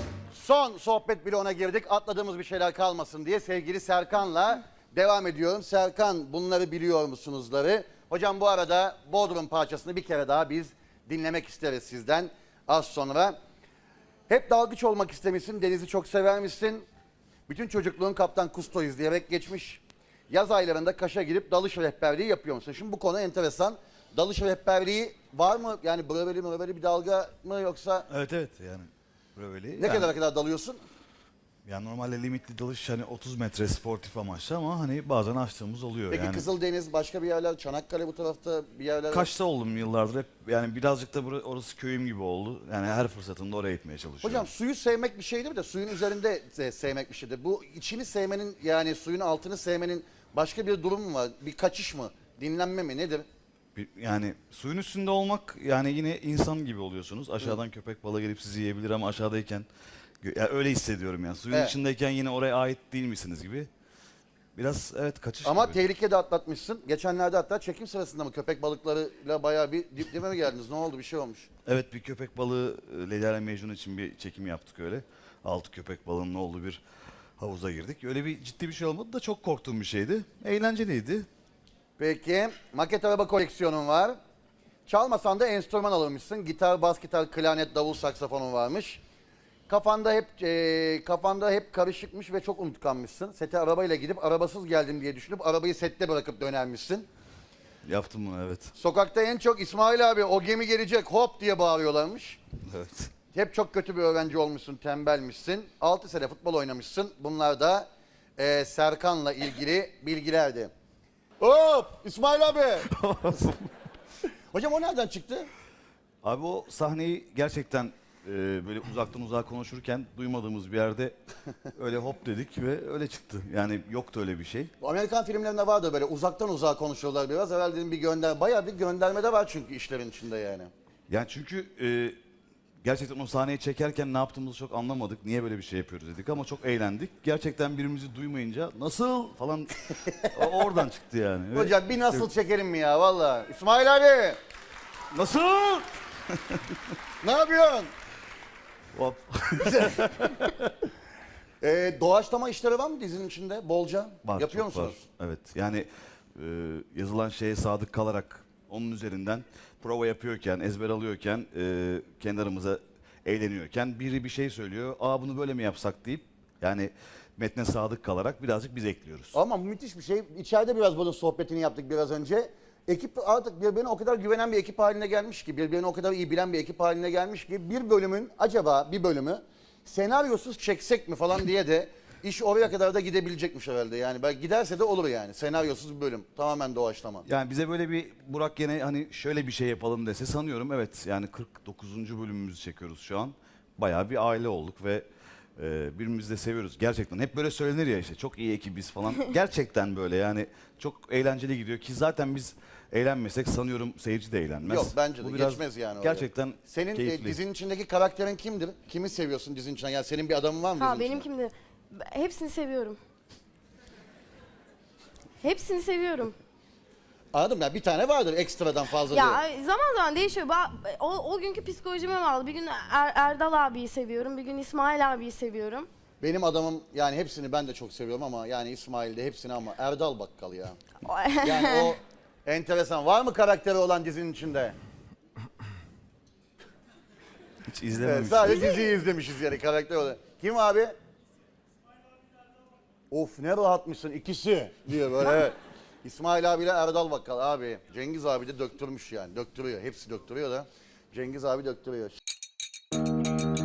son sohbet bloğuna girdik. Atladığımız bir şeyler kalmasın diye sevgili Serkan'la devam ediyorum. Serkan bunları biliyor musunuzları? Hocam bu arada Bodrum parçasını bir kere daha biz dinlemek isteriz sizden az sonra. Hep dalgıç olmak istemişsin, denizi çok sever misin? Bütün çocukluğun Kaptan Kusto izleyerek geçmiş. Yaz aylarında Kaş'a gidip dalış rehberliği yapıyor musun? Şimdi bu konu enteresan. Dalış rehberliği var mı? Yani breveli breveli bir dalga mı yoksa Evet evet yani böyle. ne yani, kadara kadar dalıyorsun? Yani normalde limitli dalış hani 30 metre sportif amaçlı ama hani bazen açtığımız oluyor Peki yani. Kızıldeniz başka bir yerler, Çanakkale bu tarafta bir yerler. Kaçta oldum yıllardır hep yani birazcık da bura- orası köyüm gibi oldu. Yani her fırsatında oraya gitmeye çalışıyorum. Hocam suyu sevmek bir şeydir de suyun üzerinde de sevmek bir şeydir. Bu içini sevmenin yani suyun altını sevmenin başka bir durum mu var? Bir kaçış mı? Dinlenme mi? Nedir? Bir- yani suyun üstünde olmak yani yine insan gibi oluyorsunuz. Aşağıdan köpek balığı gelip sizi yiyebilir ama aşağıdayken gö- yani öyle hissediyorum yani. Suyun Evet. içindeyken yine oraya ait değil misiniz gibi. Biraz evet kaçış Ama gibi. tehlike de atlatmışsın. Geçenlerde hatta çekim sırasında mı köpek balıklarıyla bayağı bir dip dibe mi geldiniz? Ne oldu? Bir şey olmuş. Evet bir köpek balığı e, Leyla ile Mecnun için bir çekim yaptık öyle. Altı köpek balığının olduğu bir havuza girdik. Öyle bir ciddi bir şey olmadı da çok korktuğum bir şeydi. Eğlenceliydi. Peki maket araba koleksiyonun var. Çalmasan da enstrüman alırmışsın. Gitar, bas gitar, klarnet, davul, saksafonun varmış. Kafanda hep eee, kafanda hep karışıkmış ve çok unutkanmışsın. Sete arabayla gidip arabasız geldim diye düşünüp arabayı sette bırakıp dönermişsin. Yaptım bunu evet. Sokakta en çok İsmail abi o gemi gelecek hop diye bağırıyorlarmış. Evet. Hep çok kötü bir öğrenci olmuşsun, tembelmişsin. 6 sene futbol oynamışsın. Bunlar da eee, Serkan'la ilgili bilgilerdi. Hop! İsmail abi! Hocam o nereden çıktı? Abi o sahneyi gerçekten e, böyle uzaktan uzağa konuşurken duymadığımız bir yerde öyle hop dedik ve öyle çıktı. Yani yoktu öyle bir şey. Bu Amerikan filmlerinde vardı böyle uzaktan uzağa konuşuyorlar biraz. Herhalde dedim bir gönder, bayağı bir gönderme de var çünkü işlerin içinde yani. Yani çünkü e, gerçekten o sahneyi çekerken ne yaptığımızı çok anlamadık. Niye böyle bir şey yapıyoruz dedik ama çok eğlendik. Gerçekten birbirimizi duymayınca nasıl falan o- oradan çıktı yani. Ve- Hocam bir nasıl çekelim mi ya valla? İsmail abi Nasıl? ne yapıyorsun? Hop. Ee, doğaçlama işleri var mı dizinin içinde bolca? Var, Yapıyor çok musunuz? Var. Evet. Yani e, yazılan şeye sadık kalarak onun üzerinden prova yapıyorken, ezber alıyorken, e, kendi eğleniyorken biri bir şey söylüyor. Aa bunu böyle mi yapsak deyip yani metne sadık kalarak birazcık biz ekliyoruz. Ama müthiş bir şey. İçeride biraz bunun sohbetini yaptık biraz önce. Ekip artık birbirine o kadar güvenen bir ekip haline gelmiş ki, birbirini o kadar iyi bilen bir ekip haline gelmiş ki bir bölümün acaba bir bölümü senaryosuz çeksek mi falan diye de iş oraya kadar da gidebilecekmiş herhalde. Yani belki giderse de olur yani. Senaryosuz bir bölüm. Tamamen doğaçlama. Yani bize böyle bir Burak gene hani şöyle bir şey yapalım dese sanıyorum evet yani 49. bölümümüzü çekiyoruz şu an. Bayağı bir aile olduk ve e, birbirimizi de seviyoruz gerçekten. Hep böyle söylenir ya işte çok iyi ekibiz falan. gerçekten böyle yani çok eğlenceli gidiyor ki zaten biz eğlenmesek sanıyorum seyirci de eğlenmez. Yok bence de Bu biraz geçmez yani. oraya. Gerçekten Senin e, keyifli. dizinin içindeki karakterin kimdir? Kimi seviyorsun dizinin içinde? Yani senin bir adamın var mı Ha dizinin benim içinde? kimdi? Hepsini seviyorum. Hepsini seviyorum. Anladım ya bir tane vardır ekstradan fazla Ya diyor. zaman zaman değişiyor. Ba- O, o günkü psikolojime bağlı. Bir gün Er- Erdal abiyi seviyorum, bir gün İsmail abiyi seviyorum. Benim adamım yani hepsini ben de çok seviyorum ama yani İsmail'de hepsini ama Erdal Bakkal ya. Yani o enteresan. Var mı karakteri olan dizinin içinde? Hiç Evet, izlememiştim. sadece diziyi izlemişiz yani karakter olarak. Kim abi? Of ne rahatmışsın ikisi diyor böyle. evet. İsmail abiyle Erdal Bakkal abi. Cengiz abi de döktürmüş yani. Döktürüyor. Hepsi döktürüyor da. Cengiz abi döktürüyor.